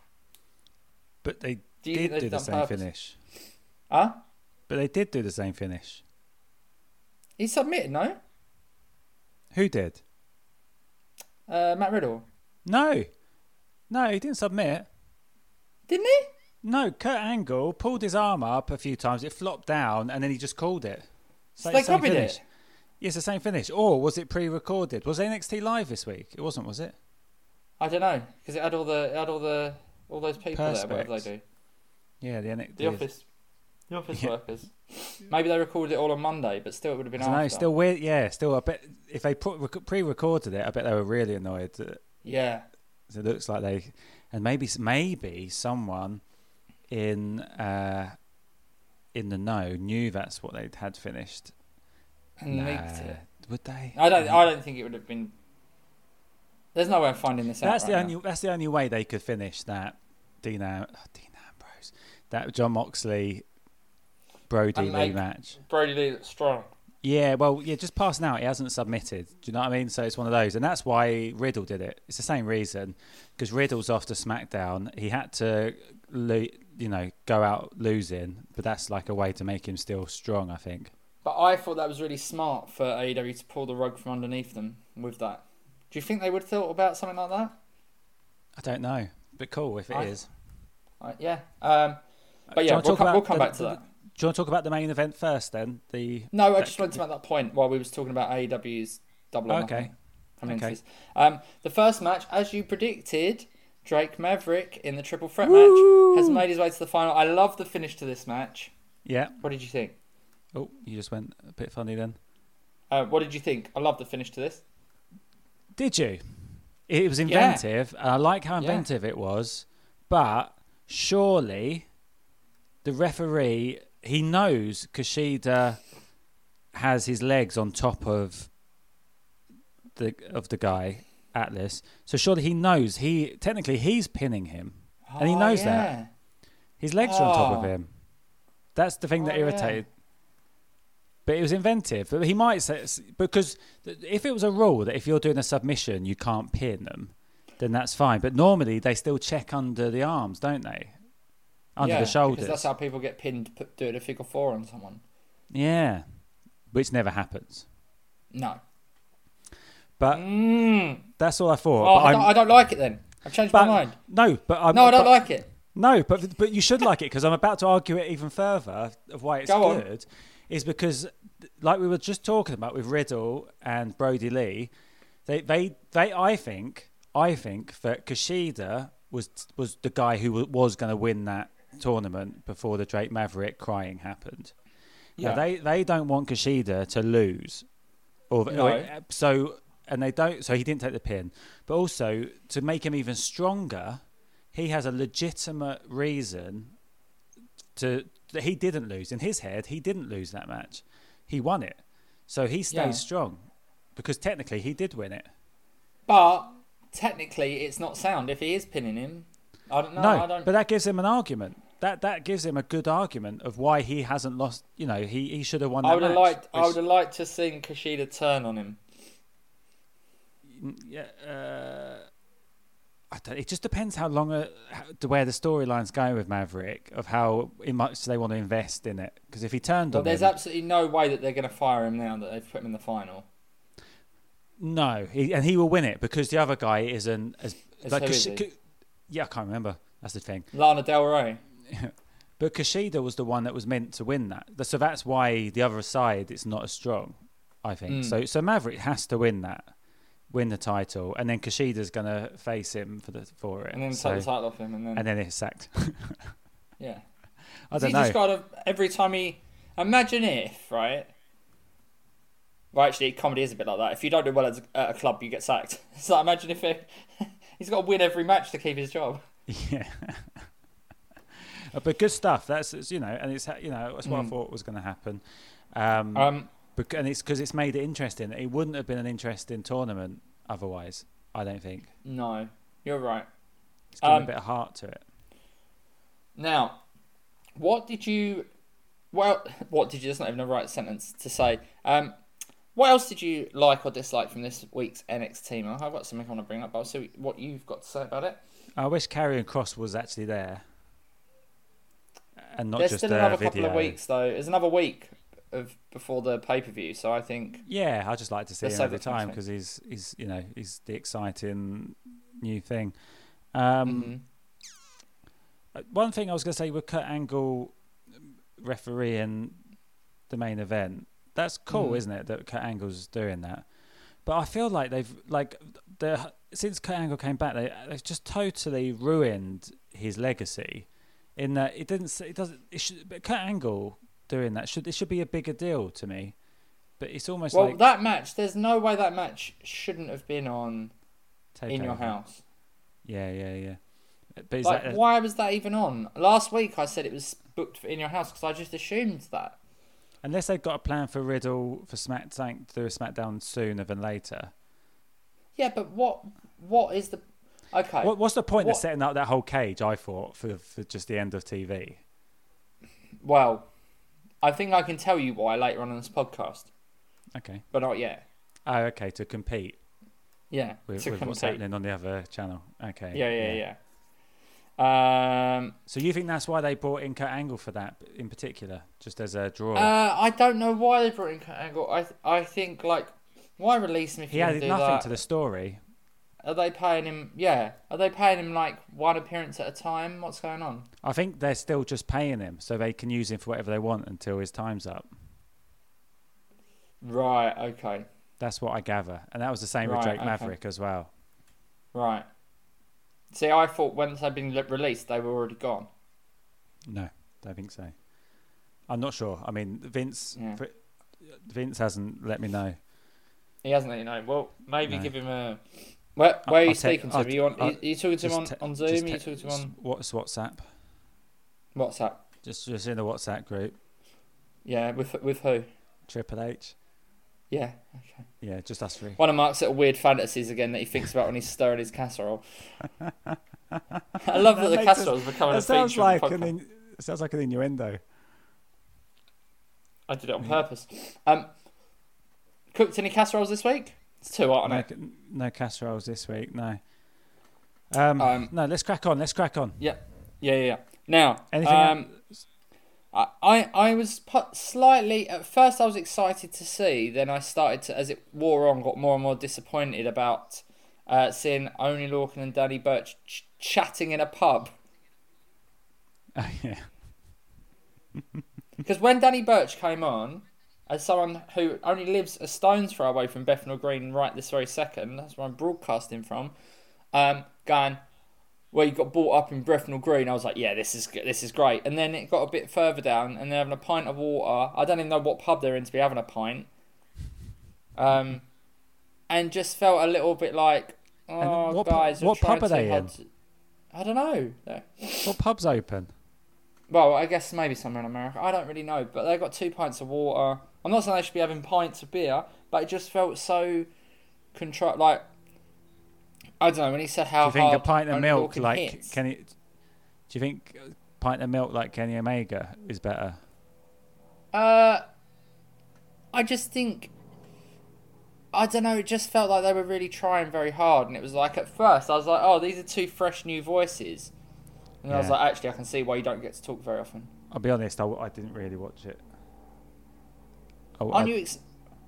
but they Do you think did they've do the done same purpose? finish. Huh? But they did do the same finish. He submitted, no? Who did? Uh, Matt Riddle. No, no, he didn't submit. Didn't he? No, Kurt Angle pulled his arm up a few times. It flopped down, and then he just called it. So Sa- they same copied finish. it. Yes, the same finish. Or was it pre-recorded? Was NXT live this week? It wasn't, was it? I don't know because it had all the it had all the all those people there. Whatever Perspex. they do, Yeah, the NXT. the office, the office Yeah. workers. Maybe they recorded it all on Monday, but still it would have been. No, after. still weird. Yeah, still. I bet if they pro- rec- pre-recorded it, I bet they were really annoyed. that Yeah, It looks like they, and maybe maybe someone in uh, in the know knew that's what they'd had finished. and Nah, leaked it. would they? I don't. I don't think it would have been. There's no way I'm finding this That's out. the right only. That's the only way they could finish that. Dean, Am- oh, Dean Ambrose, that John Moxley, Brody And Lee make- match. now. Brody Lee that's strong. you know go out losing, but that's like a way to make him still strong. I think. But I thought that was really smart for AEW to pull the rug from underneath them with that. Do you think they would have thought about something like that? I don't know, but cool if it is. I- Uh, yeah. Um, but Do you yeah, wanna we'll, talk come, about we'll come the- back to the- that. Do you want to talk about the main event first? Then the No, I just wanted to make that point while we was talking about AEW's double or Okay. nothing. Coming into Okay. this. Um, the first match, as you predicted, Drake Maverick in the triple threat match has made his way to the final. I love the finish to this match. yeah. What did you think? Oh, you just went a bit funny then. Uh, what did you think? I love the finish to this. Did you? It was inventive, and I like how Yeah. inventive it was. But surely, the referee he knows Kushida has his legs on top of the of the guy Atlas. So surely he knows he technically he's pinning him. And he Oh, knows that. yeah. His legs are on top of Oh. him. That's the thing that Oh, yeah. irritated. But it was inventive. But he might say because th- if it was a rule that if you're doing a submission you can't pin them, then that's fine. But normally they still check under the arms, don't they? Under Yeah, the because shoulders. That's how people get pinned put, doing a figure four on someone. yeah, which never happens. No. But Mm. that's all I thought. Oh, but I, don't, I'm- I don't like it then. I've changed but- my mind. No, but I'm, No, I don't but- like it. No, but but you should like it because I'm about to argue it even further of why it's Go on. good. Is because like we were just talking about with Riddle and Brody Lee, they they they I think I think that Kushida was was the guy who wa- was going to win that tournament before the Drake Maverick crying happened. Yeah, Yeah. they they don't want Kushida to lose, or, or- No. so and they don't. So he didn't take the pin, but also to make him even stronger, he has a legitimate reason to that he didn't lose. In his head, he didn't lose that match; he won it, so he stays Yeah. strong because technically he did win it. But technically, it's not sound if he is pinning him. I don't know. no, I don't. but that gives him an argument. That that gives him a good argument of why he hasn't lost. You know, he, he should have won. That I would have match, liked. I which- would have liked to seen Kushida turn on him. yeah, uh, I don't, it just depends how long, uh, how, to where the storyline's going with Maverick, of how in much they want to invest in it. Because if he turned But on, there's him- absolutely no way that they're going to fire him now that they've put him in the final. no, he, and he will win it because the other guy isn't as As like. who is Kush- he? Ku- yeah, I can't remember. That's the thing. Lana Del Rey. But Kushida was the one that was meant to win that, so that's why the other side it's not as strong. I think Mm. so. So Maverick has to win that, win the title, and then Kushida's gonna face him for the for it. And then so, take the title off him, and then and then it's sacked. yeah. I Is he don't know. just got a, every time he. Imagine if right. Well, actually, comedy is a bit like that. If you don't do well at at a club, you get sacked. So imagine if he, he's got to win every match to keep his job. Yeah. Uh, but good stuff. That's it's, you know, and it's ha- you know that's what I Mm. thought was going to happen. Um, Um, bec- and it's because it's made it interesting. It wouldn't have been an interesting tournament otherwise. I don't think no, you're right. it's given Um, a bit of heart to it. Now, what did you? Well, what did you? That's not even the right sentence to say. Um, what else did you like or dislike from this week's NXT? Now, I've got something I want to bring up. but I'll see what you've got to say about it. I wish Carrion Cross was actually there, and not There's just still a another video. couple of weeks though. There's another week of before the pay per view, so I think Yeah, I just like to see Let's him save every it for next time week. because he's he's you know he's the exciting new thing. Um, mhm. Uh, One thing I was going to say with Kurt Angle um, refereeing the main event, that's cool, Mhm. isn't it? That Kurt Angle's doing that, but I feel like they've like the since Kurt Angle came back, they they've just totally ruined his legacy. In that it didn't, s- it doesn't, it should. But Kurt Angle doing that should it should be a bigger deal to me, but it's almost well, like that match. There's no way that match shouldn't have been on in your Takeover. house. Yeah, yeah, yeah. But is Like, that, why was that even on? Last week I said it was booked for in your house because I just assumed that. unless they've got a plan for Riddle for SmackDown through SmackDown sooner than later. Yeah, but what what is the okay? What, what's the point of What- setting up that whole cage? I thought for, for just the end of TV. Well, I think I can tell you why later on in this podcast, Okay. but not yet. Oh, okay. To compete Yeah, with, to with what's compete. happening on the other channel. Okay. Yeah, yeah, yeah. Um, So you think that's why they brought in Kurt Angle for that in particular, just as a draw? uh, I don't know why they brought in Kurt Angle. I th- I think like why release him if he you added do nothing that? to the story. Are they paying him? Yeah. Are they paying him like one appearance at a time? What's going on? I think they're still just paying him, so they can use him for whatever they want until his time's up. Right. Okay. That's what I gather, and that was the same with Right, Drake okay. Maverick as well. Right. See, I thought once they'd been le- released, they were already gone. No, don't think so. I'm not sure. I mean, Vince, Yeah. Fr- Vince hasn't let me know. He hasn't let you know. Well, maybe No. give him a. Where, I- where are you I'll take- speaking to I'll- him? Are you, on, I'll- are you talking to him on, Just te- on Zoom? Are just you te- talking to him What's WhatsApp? on WhatsApp? Just just in the WhatsApp group. Yeah, with with who? Triple H. Yeah. Yeah, just us three. One of Mark's little weird fantasies again that he thinks about when he's stirring his casserole. I love that, That the makes us- casserole's becoming a That sounds feature like of the an podcast. in, sounds like an innuendo. I did it on purpose. Um, cooked any casseroles this week? It's too hot on No, it. no casseroles this week. No. Um, Um, no, let's crack on. Let's crack on. Yeah, yeah, yeah. Now, Anything um, I, I, I was pu- slightly at first. I was excited to see. Then I started to, as it wore on, got more and more disappointed about uh, seeing Only Lorcan and Danny Birch ch- chatting in a pub. Oh, yeah. Because when Danny Birch came on, as someone who only lives a stone's throw away from Bethnal Green right this very second, that's where I'm broadcasting from, um, going, well, you got brought up in Bethnal Green. I was like, yeah, this is this is great. And then it got a bit further down, and they're having a pint of water. I don't even know what pub they're in to be having a pint. Um, and just felt a little bit like, oh, what pu- guys, you're what pub trying are they too hard in? to-" I don't know. What pub's open? Well, I guess maybe somewhere in America. I don't really know, but they got two pints of water. I'm not saying they should be having pints of beer, but it just felt so contrived. Like I don't know when he said Do how you think a hard pint of Only milk Lorcan like hits. Kenny? Do you think a pint of milk like Kenny Omega is better? Uh, I just think I don't know. It just felt like they were really trying very hard, and it was like at first I was like, "Oh, these are two fresh new voices," and I was Yeah. like, "Actually, I can see why you don't get to talk very often." I'll be honest. I, w- I didn't really watch it. I, I- Aren't you? Ex-